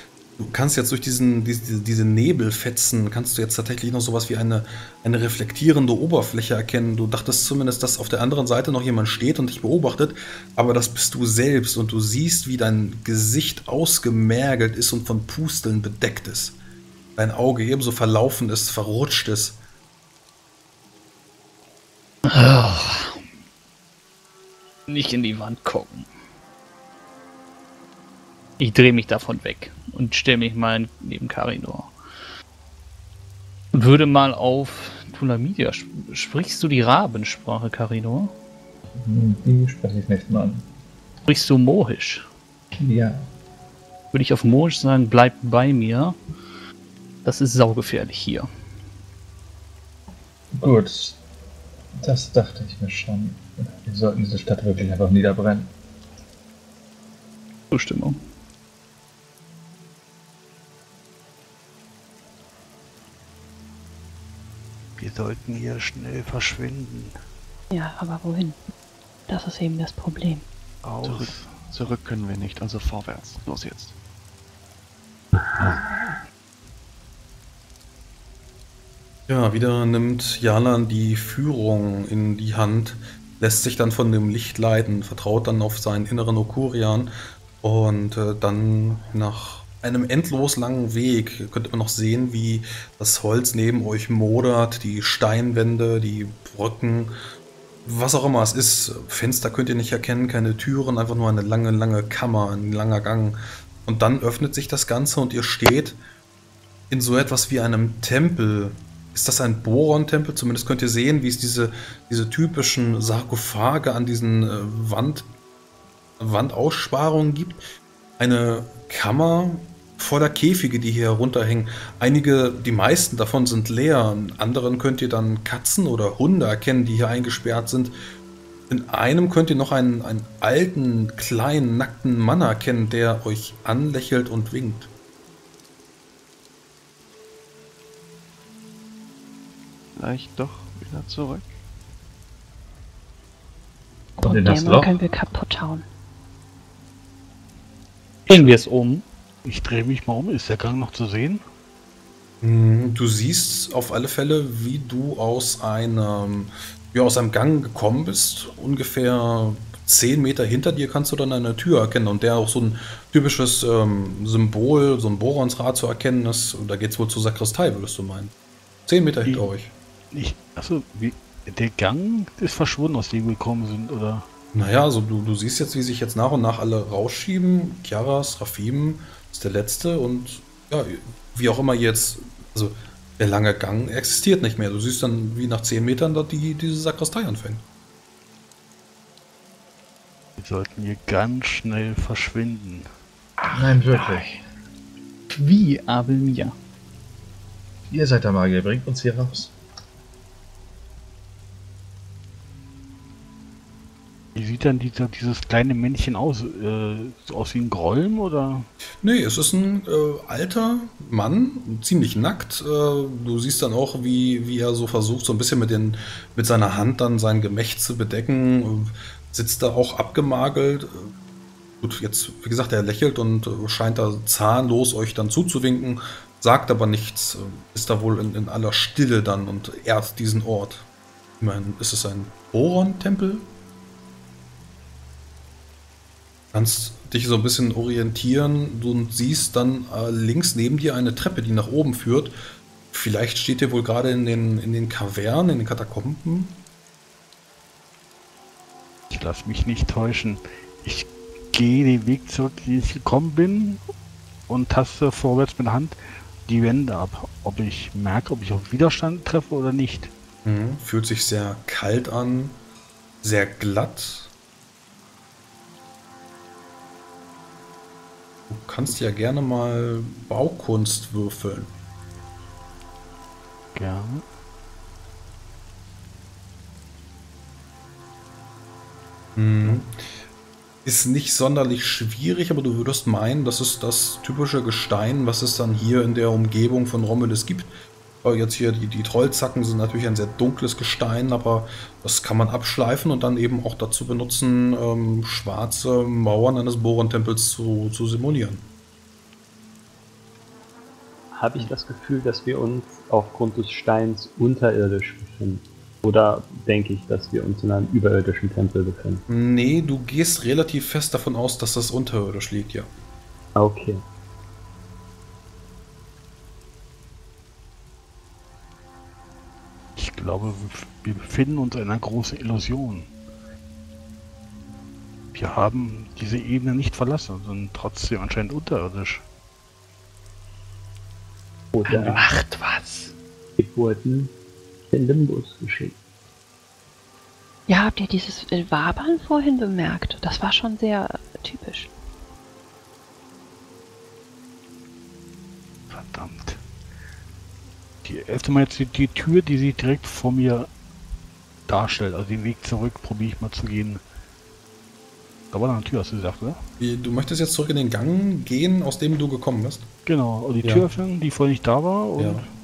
Du kannst jetzt durch diesen, diese, diese Nebelfetzen, kannst du jetzt tatsächlich noch sowas wie eine, eine reflektierende Oberfläche erkennen. Du dachtest zumindest, dass auf der anderen Seite noch jemand steht und dich beobachtet, aber das bist du selbst und du siehst, wie dein Gesicht ausgemergelt ist und von Pusteln bedeckt ist. Dein Auge ebenso verlaufen ist, verrutscht ist. Nicht in die Wand gucken. Ich drehe mich davon weg und stelle mich mal neben Karinor. Und würde mal auf Tulamidia. sp- Sprichst du die Rabensprache, Karinor? Hm, Die spreche ich nicht mal an. Sprichst du Mohisch? Ja. Würde ich auf Mohisch sagen, bleib bei mir. Das ist saugefährlich hier. Gut. Das dachte ich mir schon. Wir sollten diese Stadt wirklich einfach niederbrennen. Zustimmung. Wir sollten hier schnell verschwinden. Ja, aber wohin? Das ist eben das Problem. Aus. Zurück. Zurück können wir nicht, also vorwärts. Los jetzt. Ja, wieder nimmt Jalan die Führung in die Hand, lässt sich dann von dem Licht leiten, vertraut dann auf seinen inneren Okurian und äh, dann nach einem endlos langen Weg könnt man noch sehen, wie das Holz neben euch modert, die Steinwände, die Brücken, was auch immer es ist. Fenster könnt ihr nicht erkennen, keine Türen, einfach nur eine lange, lange Kammer, ein langer Gang. Und dann öffnet sich das Ganze und ihr steht in so etwas wie einem Tempel. Ist das ein Boron-Tempel? Zumindest könnt ihr sehen, wie es diese, diese typischen Sarkophage an diesen äh, Wand, Wandaussparungen gibt. Eine Kammer voller Käfige, die hier herunterhängen. Einige, die meisten davon sind leer. In anderen könnt ihr dann Katzen oder Hunde erkennen, die hier eingesperrt sind. In einem könnt ihr noch einen, einen alten, kleinen, nackten Mann erkennen, der euch anlächelt und winkt. vielleicht doch wieder zurück. Und in das Loch? können wir kaputt hauen. Drehen wir es um. Ich drehe mich mal um. Ist der Gang noch zu sehen? Hm, Du siehst auf alle Fälle, wie du aus einem, ja, aus einem Gang gekommen bist. Ungefähr 10 Meter hinter dir kannst du dann eine Tür erkennen und der auch so ein typisches ähm, Symbol, so ein Boronsrad zu erkennen ist. Und da geht es wohl zur Sakristei, würdest du meinen. 10 Meter hinter euch. Ich, achso, wie, der Gang ist verschwunden, aus dem wir gekommen sind, oder? Naja, also du, du siehst jetzt, wie sich jetzt nach und nach alle rausschieben. Chiaras, Rafim ist der letzte und ja, wie auch immer jetzt, also der lange Gang existiert nicht mehr. Du siehst dann, wie nach 10 Metern dort die, diese Sakristei anfängt. Wir sollten hier ganz schnell verschwinden. Nein, wirklich. Wie Abel Mia. Ihr seid der Magier, bringt uns hier raus. Wie sieht dann dieser, dieses kleine Männchen aus? Äh, so aus wie ein Grolm oder? Nee, es ist ein äh, alter Mann, ziemlich nackt. Äh, du siehst dann auch, wie, wie er so versucht, so ein bisschen mit, den, mit seiner Hand dann sein Gemächt zu bedecken. Äh, sitzt da auch abgemagelt. Äh, gut, jetzt, wie gesagt, er lächelt und äh, scheint da zahnlos euch dann zuzuwinken, sagt aber nichts. Ist da wohl in, in aller Stille dann und ehrt diesen Ort. Immerhin ist es ein Boron-Tempel. Kannst dich so ein bisschen orientieren. Du siehst dann äh, links neben dir eine Treppe, die nach oben führt. Vielleicht steht ihr wohl gerade in den, in den Kavernen, in den Katakomben. Ich lasse mich nicht täuschen. Ich gehe den Weg zurück, den ich gekommen bin und taste vorwärts mit der Hand die Wände ab. Ob ich merke, ob ich auf Widerstand treffe oder nicht. Mhm. Fühlt sich sehr kalt an, sehr glatt. Du kannst ja gerne mal Baukunst würfeln. Gerne. Mhm. Ist nicht sonderlich schwierig, aber du würdest meinen, das ist das typische Gestein, was es dann hier in der Umgebung von Romulus gibt. Äh, Jetzt hier die, die Trollzacken sind natürlich ein sehr dunkles Gestein, aber das kann man abschleifen und dann eben auch dazu benutzen, ähm, schwarze Mauern eines Bohrentempels zu, zu simulieren. Habe ich das Gefühl, dass wir uns aufgrund des Steins unterirdisch befinden? Oder denke ich, dass wir uns in einem überirdischen Tempel befinden? Nee, du gehst relativ fest davon aus, dass das unterirdisch liegt, ja. Okay. Glaube, wir befinden uns in einer großen Illusion. Wir haben diese Ebene nicht verlassen, sind trotzdem anscheinend unterirdisch. Oder Macht was. wir wurden in Limbus geschickt. Ja, habt ihr dieses Wabern vorhin bemerkt? Das war schon sehr typisch. Erste Mal jetzt die, die Tür, die sich direkt vor mir darstellt. Also den Weg zurück probiere ich mal zu gehen. Da war noch eine Tür, hast du gesagt, oder? Du möchtest jetzt zurück in den Gang gehen, aus dem du gekommen bist? Genau, und die Ja. Tür öffnen, die vorher nicht da war. Ja.